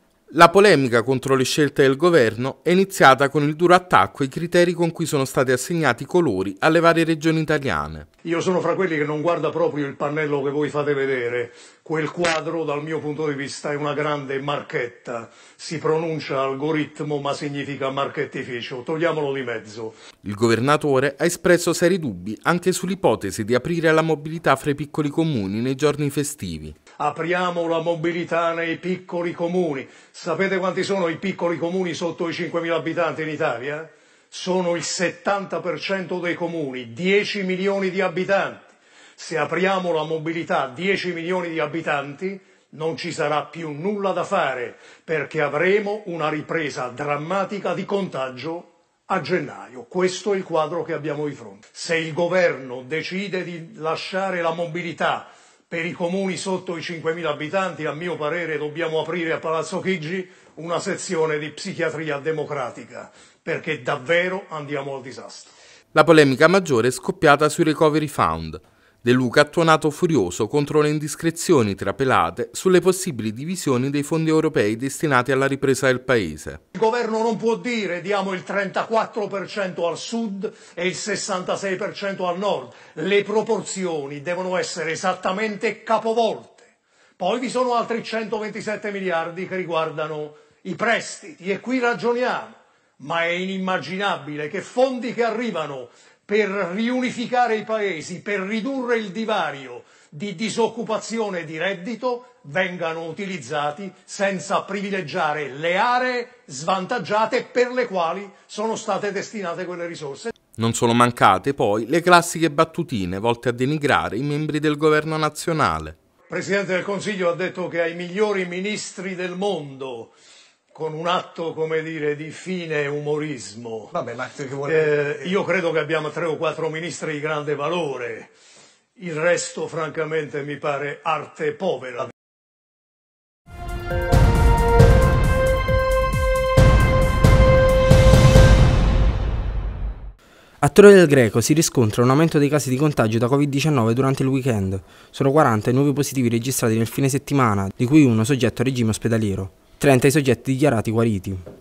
La polemica contro le scelte del governo è iniziata con il duro attacco ai criteri con cui sono stati assegnati i colori alle varie regioni italiane. Io sono fra quelli che non guarda proprio il pannello che voi fate vedere. Quel quadro, dal mio punto di vista, è una grande marchetta. Si pronuncia algoritmo, ma significa marchettificio. Togliamolo di mezzo. Il governatore ha espresso seri dubbi anche sull'ipotesi di aprire la mobilità fra i piccoli comuni nei giorni festivi. Apriamo la mobilità nei piccoli comuni. Sapete quanti sono i piccoli comuni sotto i 5.000 abitanti in Italia? Sono il 70% dei comuni, 10 milioni di abitanti. Se apriamo la mobilità a 10 milioni di abitanti, non ci sarà più nulla da fare perché avremo una ripresa drammatica di contagio a gennaio. Questo è il quadro che abbiamo di fronte. Se il governo decide di lasciare la mobilità per i comuni sotto i 5.000 abitanti, a mio parere dobbiamo aprire a Palazzo Chigi una sezione di psichiatria democratica, perché davvero andiamo al disastro. La polemica maggiore è scoppiata sui recovery fund. De Luca ha tuonato furioso contro le indiscrezioni trapelate sulle possibili divisioni dei fondi europei destinati alla ripresa del paese. Il governo non può dire diamo il 34% al sud e il 66% al nord. Le proporzioni devono essere esattamente capovolte. Poi vi sono altri 127 miliardi che riguardano i prestiti e qui ragioniamo. Ma è inimmaginabile che fondi che arrivano per riunificare i paesi, per ridurre il divario di disoccupazione e di reddito vengano utilizzati senza privilegiare le aree svantaggiate per le quali sono state destinate quelle risorse. Non sono mancate poi le classiche battutine volte a denigrare i membri del governo nazionale. Il Presidente del Consiglio ha detto che ai migliori ministri del mondo con un atto, come dire, di fine umorismo. Vabbè, ma che vuole... eh, io credo che abbiamo tre o quattro ministri di grande valore. Il resto, francamente, mi pare arte povera. A Torre del Greco si riscontra un aumento dei casi di contagio da Covid-19 durante il weekend. Sono 40 i nuovi positivi registrati nel fine settimana, di cui uno soggetto a regime ospedaliero. 30 i soggetti dichiarati guariti.